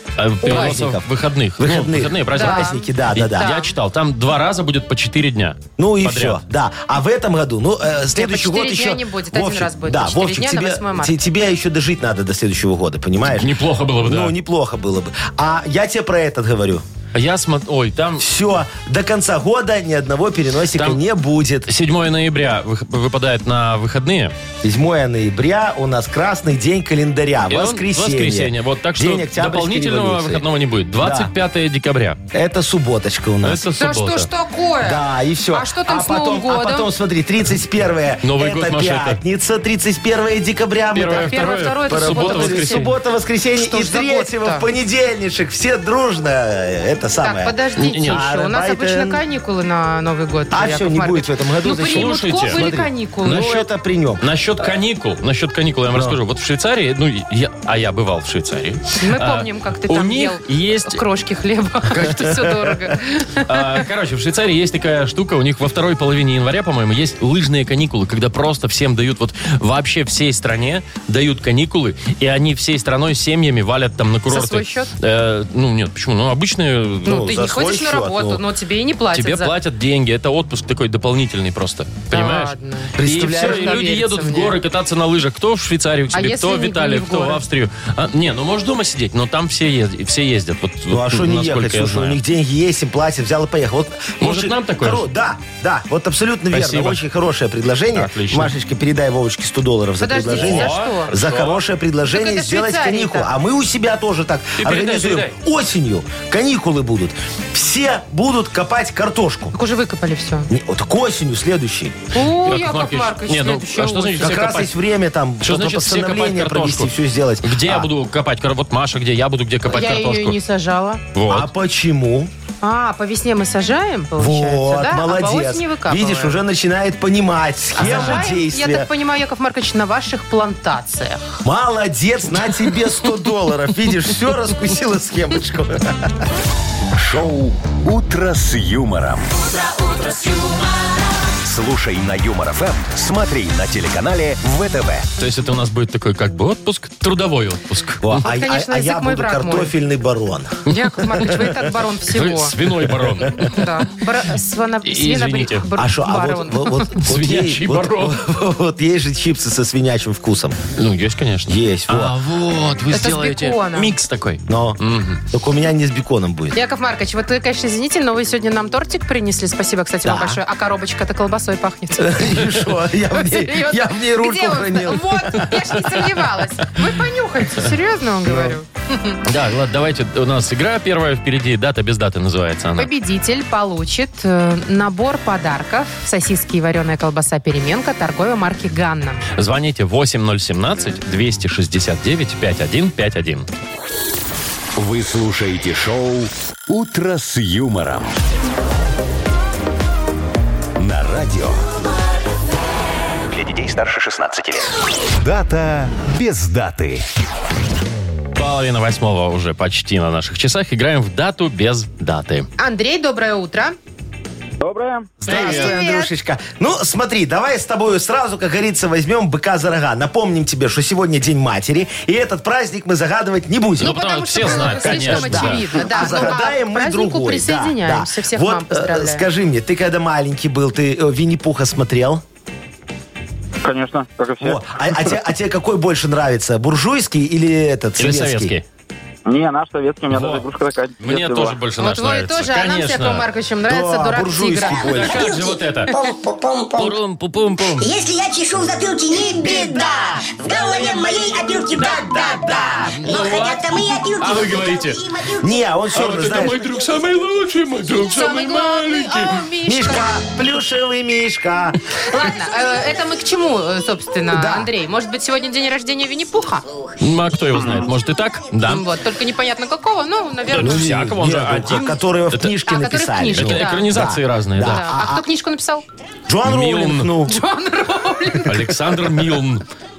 А, Переносов праздников. выходных. Ну, Выходных. выходные праздники. Праздники, да, И да, да. Я читал, там два раза будет по 4 дня. Ну и Подряд. все, да. А в этом году, ну, э, следующий четыре год дня еще... не будет, один раз будет. Да, Четыре Вовчик, дня на тебе, 8 марта. те- тебе еще дожить надо до следующего года, понимаешь? Неплохо было бы, да. Ну, неплохо было бы. А я тебе про этот говорю. Я смотрю... Ой, там Все, до конца года ни одного переносика Там- не будет. 7 ноября вых- выпадает на выходные. 7 ноября у нас красный день календаря. И он- воскресенье. Воскресенье. Вот так что День Октябрьской дополнительного революции. выходного не будет. 25 декабря. Ну, Это субботочка у нас. Это Да суббота. Ну, а что ж такое? Да, и все. А что там с Новым потом, А годом? потом, смотри, 31 Новый это год, Маша, это- пятница, 31 декабря. мы Первое, так- Первое, второе, это суббота, суббота, воскресенье. Суббота, воскресенье Что и ж за третьего год-то? в понедельничек. Все дружно. э, Это это самое. Так, подождите Нет. еще. У нас Arbeiten. обычно каникулы на Новый год. А Яков всё, не Маркович. будет в этом году, Ну, зачем? при Мутко Слушайте, были смотри. каникулы. Ну, это при нем. Насчет каникул, насчет каникул я вам расскажу. Вот в Швейцарии, ну, я, а я бывал в Швейцарии. Мы А, помним, как ты у там них ел есть- крошки хлеба, что все дорого. А, Короче, в Швейцарии есть такая штука, у них во второй половине января, по-моему, есть лыжные каникулы, когда просто всем дают, вот вообще всей стране дают каникулы, и они всей страной семьями валят там на курорты. свой счет? Э, ну, нет, почему? Ну, обычные... Ну, Ну, ты за не свой ходишь на счет, работу, ну. но тебе и не платят. Тебе за- платят деньги, это отпуск такой дополнительный просто, Да понимаешь? ладно. Представляешь, и как все, люди верится едут в мне. горы кататься на лыжах. Кто в Швейцарию к А себе, если кто в не- Италию, не в кто в горы? Австрию. А, не, ну можешь дома сидеть, но там все, ез- все ездят. Вот, Ну а вот, что не насколько ехать? я Слушай, знаю. у них деньги есть, им платят, взял и поехал. Вот, Может, нам такое же? Да, да, вот абсолютно Спасибо. верно. Очень хорошее предложение. Отлично. Машечка, передай Вовочке 100 долларов за Подождите, предложение. за что? За хорошее Так предложение это сделать Швейцария-то. каникулы. А мы у себя тоже так Ты передай, организуем. передай. Осенью каникулы будут. Все будут копать картошку. Так уже выкопали все. Не, Вот к осенью следующий. О, Яков Яков Маркович, Маркович, не, ну, следующая а что значит очередь. Как раз копать. есть время там Что значит все копать постановление картошку? провести, все сделать. Где я А, буду копать кар- Вот Маша, где я буду где копать Я картошку? ее и не сажала. Вот. А почему? А, по весне мы сажаем, получается, Вот, да? А по молодец. осени выкапываем. Видишь, уже начинает понимать схему Сажаем, действия. я так понимаю, Яков Маркович, на ваших плантациях. Молодец, на тебе 100 долларов. Видишь, все раскусила схемочку. Шоу «Утро с юмором». Слушай на Юмор ФМ, смотри на телеканале ВТВ. То есть это у нас будет такой как бы отпуск, трудовой отпуск. Во, Вот, а, Ну, конечно, а- а язык я мой буду враг мой. картофельный барон. Яков Маркович, вы и так барон Вы всего. свиной барон. Да. Бра- свано- И- свинобри- извините. бр- А что, а вот, барон. вот, вот- вот Свинячий ей- вот- барон. Вот, есть же чипсы со свинячим вкусом. Ну, есть, конечно. Есть, вот. А вот, вы Это с сделаете беконом. микс такой. Но только у меня не с беконом будет. Яков Маркович, вот вы, конечно, извините, но вы сегодня нам тортик принесли. Спасибо, кстати, вам Да. большое. А коробочка-то колбасой пахнет. И шо, Я в ней- Серьезно? я в ней рульку Где он? хранил. Вот, я ж не сомневалась. Вы понюхайте, серьезно Ну, вам говорю. Да, ладно, давайте, у нас игра первая впереди, дата без даты называется она. Победитель получит э, набор подарков. Сосиски и вареная колбаса «Переменка» торговой марки «Ганна». Звоните 8017-269-5151. Вы слушаете шоу «Утро с юмором». На радио. Для детей старше 16 лет. Дата без даты. Половина восьмого уже почти на наших часах. Играем в дату без даты. Андрей, доброе утро. Доброе. Здравствуй, Привет. Андрюшечка. Ну, смотри, давай с тобой сразу, как говорится, возьмем быка за рога. Напомним тебе, что сегодня День матери, и этот праздник мы загадывать не будем. Ну, потому что все было знают, слишком конечно, да. очевидно. Да. А Ну, загадаем а к мы празднику другой. присоединяемся. Да, да. Всех вот, мам э, поздравляю. Скажи мне, ты когда маленький был, ты э, Винни-Пуха смотрел? Конечно, как и все. О, а, а те- а тебе какой больше нравится, буржуйский или этот, Или советский? советский? Не, наш советский, у меня Во. даже игрушка такая. Мне детская тоже была. больше вот наш вы нравится. тоже, а нам с Яковом Конечно. А Марковичем нравится Да, «Дурак буржуйский тигра». больше. Как же вот это? Пурум-пу-пум-пум. Если я чешу в затылке, не беда. В голове моей опилки, да-да-да. Но хотят там и опилки. Ну А вы говорите, Им опилки. Не, он все А вот равно, это знаешь... мой друг самый лучший, мой друг самый Самый главный, маленький. о, Мишка. Мишка, плюшевый Мишка. Ладно, э, это мы к чему, э, собственно, Да. Андрей? Может быть, сегодня день рождения Винни-Пуха? Ну, а кто его знает? Может и так? Да. Вот, только непонятно какого, но, А? Ну, наверное... всякого, он же Нет, один. Которого а в Это- книжке А, который в написали. книжке, Это Да. экранизации Да. разные, Да. да. Да. А, кто книжку написал? Джоан Милн. Роулинг, ну. Джон Роулинг. Александр Милн.